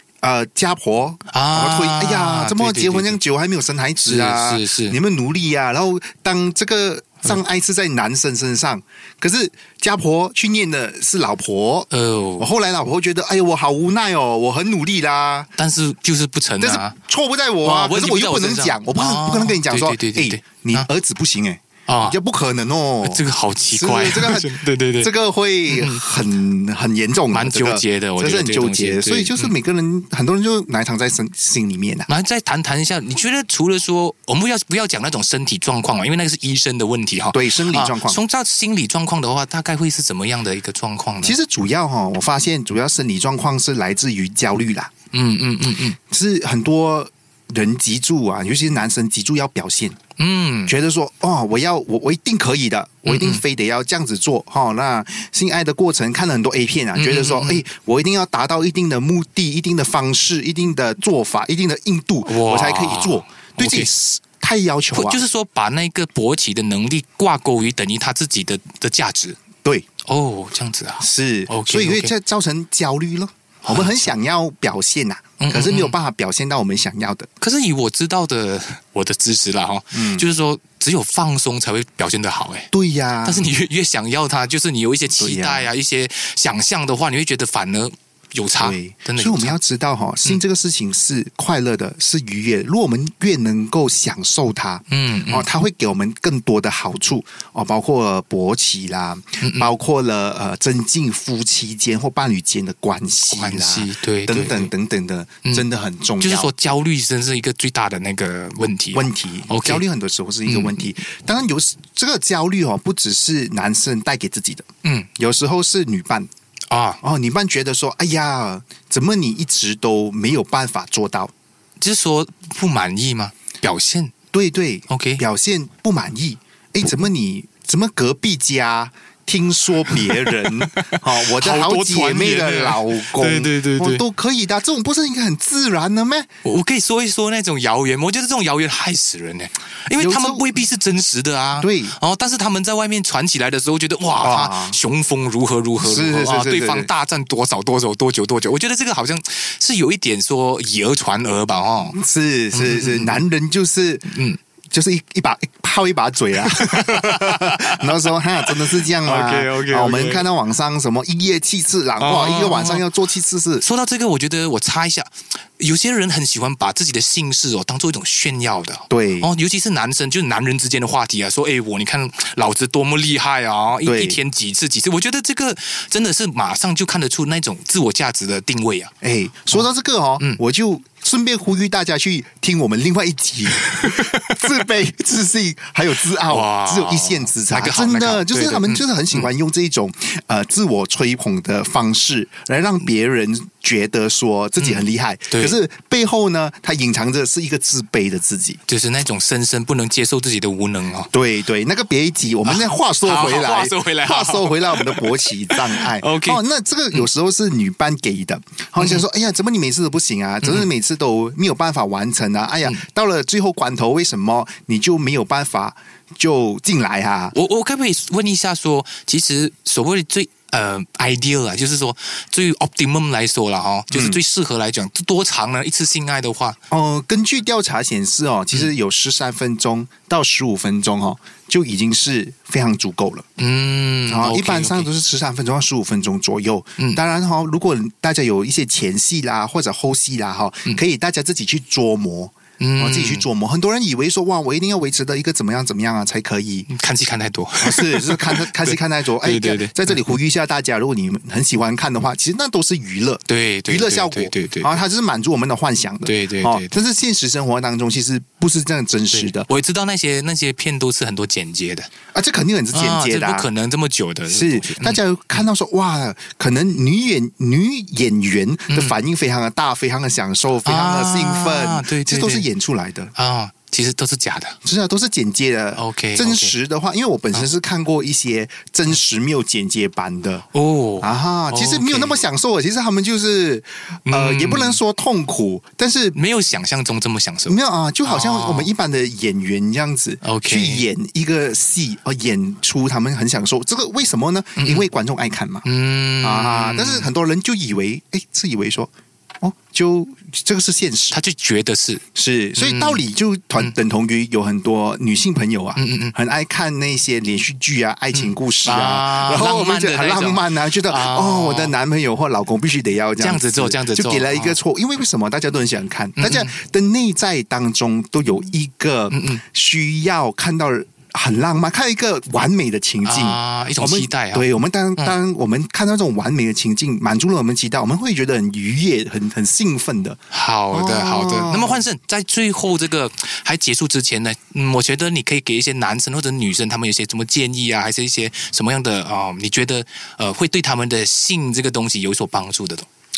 呃，家婆啊推，哎呀，怎么对对结婚对这样久还没有生孩子啊？是是是你们努力啊。然后当这个障碍是在男生身上，可是家婆去念的是老婆。我呃，后来老婆觉得，哎呀，我好无奈哦，我很努力啦，但是就是不成但是啊，错不在我啊，哦可问是题我不在嗯又啊我不能身上讲，我不能哦不可能跟你讲说，对对对对哎，你啊儿子不行哎，啊这不可能哦，这个好奇怪啊、是这个很 对对对，这个会很很严重的，蛮这个纠结的我真是觉得这很个纠东西结。对嗯所以就是每个人很多人就埋藏在心心里面的。啊然后再谈谈一下，你觉得除了说我们不要不要讲那种身体状况嘛，因为那个是医生的问题哈、对生理状啊况从到心理状况的话，大概会是怎么样的一个状况呢？其，实主要哈、我发现主要生理状况是来自于焦虑啦，嗯嗯嗯嗯是很多人脊柱啊，尤其是男生脊柱要表现，嗯，觉得说哦，我要我我一定可以的，我一定嗯嗯非得要这样子做哈、那性爱的过程看了很多 A 片啊，觉得说嗯嗯哎，我一定要达到一定的目的、一定的方式、一定的做法、一定的硬度，哇我才可以做，对自己 OK 是太要求会啊，就是说把那个勃起的能力挂钩于等于他自己的的价值对哦，这样子啊，是 OK，所以 OK 啊会这造成焦虑咯。我们很想要表现呐、啊嗯嗯可是没有办法表现到我们想要的。可是以我知道的我的知识啦哈、嗯就是说只有放松才会表现得好哎。对呀、但是你越越想要它，就是你有一些期待啊对啊，一些想象的话，你会觉得反而有差，对，真的有差。嗯所以我们要知道哈、性这个事情是快乐的，是愉悦的。如果我们越能够享受它，嗯哦，它会给我们更多的好处哦，包括勃起啦，嗯包括了呃增进夫妻间或伴侣间的关系啦，关系对等对对等等等的，嗯真的很重要。就是说焦虑真是一个最大的那个问题。啊问题 OK 嗯焦虑很多时候是一个问题。当然有时这个焦虑哦，不只是男生带给自己的，嗯有时候是女伴啊，哦，女伴觉得说，哎呀，怎么你一直都没有办法做到？就是说不满意吗？表现对对 OK 表现不满意，哎，怎么你怎么隔壁家？听说别 人，哦，我的好好多姐妹传言的啊老公，对对对对哦都可以的，这种不是应该很自然的咩？我我可以说一说那种谣言吗，我觉得这种谣言害死人呢、欸因为有时他候们未必是真实的啊。对哦，但是他们在外面传起来的时候，觉得哇，哇他雄风如何如何如何是是是啊，是对是方大战多少多少多久多久，我觉得这个好像是有一点说以讹传讹吧，哦。是是是，男人就是嗯。就是一一把泡一把 嘴啊，然后说哈，真的是这样吗 OK，OK，OK 啊我们看到网上什么一夜七次郎，哦哇，一个晚上要做七次事，说到这个，我觉得我插一下，有些人很喜欢把自己的姓氏哦当做一种炫耀的，对哦，尤其是男生，就是男人之间的话题啊，说哎我你看老子多么厉害啊，一对一天几次几次，我觉得这个真的是马上就看得出那种自我价值的定位啊。哎，说到这个哦，嗯我就顺便呼吁大家去听我们另外一 集自卑、自信还有自傲，哇只有一线之差。那个好真那个的好就是对对他们嗯就是很喜欢用这一种呃自我吹捧的方式来让别人觉得说自己很厉害，嗯对可是背后呢，他隐藏着是一个自卑的自己。就是那种深深不能接受自己的无能哦。对对，那个别一急，我们再话说回啊来，好好话说回来话好说回来，我们的勃起障碍 OK 嗯哦，那这个有时候是女伴给的，好像说，哎呀，怎么你每次都不行啊？怎么你每次都没有办法完成啊？哎呀，嗯到了最后关头，为什么你就没有办法就进来啊？我我可不可以问一下说，其实所谓最呃 ideal 啊，就是说最 optimum 来说了哈、哦，嗯就是最适合来讲，多长呢？一次性爱的话，哦，根据调查显示哦，其嗯实有十三分钟到十五分钟哦，就已经是非常足够了。嗯，啊， OK，一般上 OK 都是十三分钟到十五分钟左右。嗯当然哈、如果大家有一些前戏啦或者后戏啦哈、可以大家自己去琢磨，嗯哦，自己去琢磨。很多人以为说哇，我一定要维持的一个怎么样怎么样啊才可以。嗯看戏看太多， 不是，就是看看戏看太多。哎，对对对嗯在这里呼吁一下大家，如果你们很喜欢看的话，其实那都是娱乐，对对娱乐效果，对对对对然后它就是满足我们的幻想的，对对对哦对。但是现实生活当中其实不是这样真实的我也知道那些那些片都是很多剪接的，啊，这肯定很是间接的、啊啊这不可能这么久的，是这个东西，大家看到说哇，可能女演女演员的反应非常的大，非常的享受，非常的兴奋啊，对对这都是对演出来的，啊、其实都是假的，是啊，都是剪接的。 OK，OK 真实的话，因为我本身是看过一些真实没有剪接版的。哦啊哈，其实没有那么 OK 享受，其实他们就是，呃，嗯也不能说痛苦，但是没有想象中这么享受没有啊，就好像哦我们一般的演员这样子 OK 去演一个戏，呃，演出他们很享受，这个为什么呢？因为观众爱看嘛。嗯啊，但是很多人就以为，哎，自以为说，哦，就这个是现实，他就觉得是嗯是，所以道理就团、等同于有很多女性朋友啊，嗯嗯嗯很爱看那些连续剧啊、爱情故事啊，啊然后我浪漫们的觉得很那种浪漫啊，觉得啊哦，我的男朋友或老公必须得要这这样样子做这样子就做嗯给了一个错，因为为什么大家都很喜欢看，大家的内在当中都有一个嗯需要看到。很浪漫，看到一个完美的情境啊一种我们期待啊对我们当当我们看到这种完美的情境，满足了我们期待，我们会觉得很愉悦、很很兴奋的。好的，好的哦。那么焕胜在最后这个还结束之前呢，嗯，我觉得你可以给一些男生或者女生他们有些什么建议啊，还是一些什么样的啊、你觉得呃会对他们的性这个东西有所帮助的东